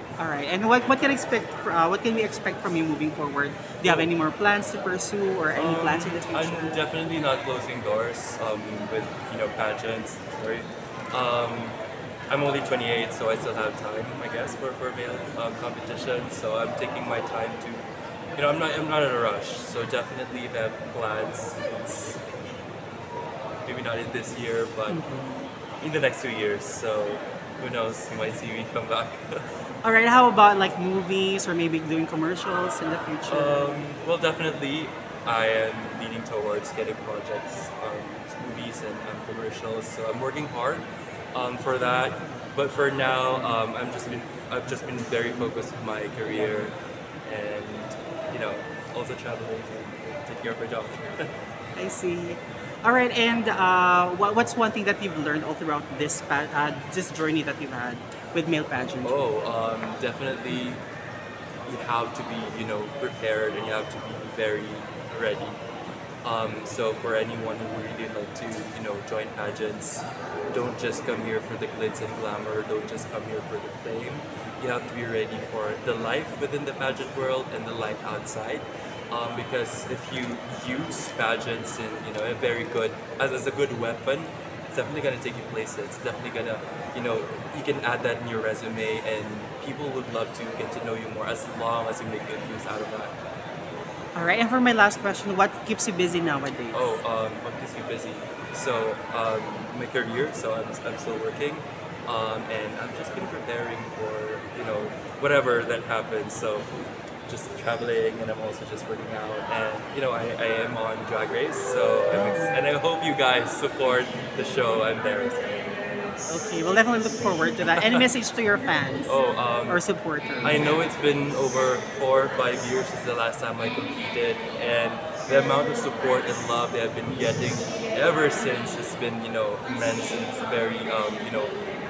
All right, and what what can expect? Uh, what can we expect from you moving forward? Do you have any more plans to pursue or any plans in the future? I'm definitely not closing doors um, with you know pageants. Right? Um, I'm only 28, so I still have time, I guess, for for male um, competition. So I'm taking my time to, you know, I'm not I'm not in a rush. So definitely, if I have plans, it's maybe not in this year, but in the next two years. So who knows? You might see me come back. All right, how about like movies or maybe doing commercials in the future? Um, well, definitely, I am leaning towards getting projects, um, movies and um, commercials. So I'm working hard um, for that. But for now, um, I'm just been I've just been very focused with my career, and you know, also traveling and taking care of my job. I see. All right, and uh, what, what's one thing that you've learned all throughout this uh, this journey that you've had with male pageantry? Oh, um, definitely. You have to be, you know, prepared, and you have to be very ready. Um, so for anyone who really like to, you know, join pageants, don't just come here for the glitz and glamour. Don't just come here for the fame. You have to be ready for the life within the pageant world and the life outside. Um, because if you use pageants in, you know, a very good as, as a good weapon, it's definitely gonna take you places. It's definitely gonna, you know, you can add that in your resume, and people would love to get to know you more as long as you make good use out of that. All right, and for my last question, what keeps you busy nowadays? Oh, um, what keeps me busy? So, um, my career. So I'm, I'm still working, um, and I've just been preparing for you know whatever that happens. So, just traveling, and I'm also just working out, and you know I, I am on Drag Race. So, and I hope you guys support the show. I'm there. Okay, we'll definitely look forward to that. Any message to your fans Oh, um, or supporters? I know it's been over four or five years since the last time I competed, and the amount of support and love they have been getting ever since has been, you know, immense and it's very, um, you know,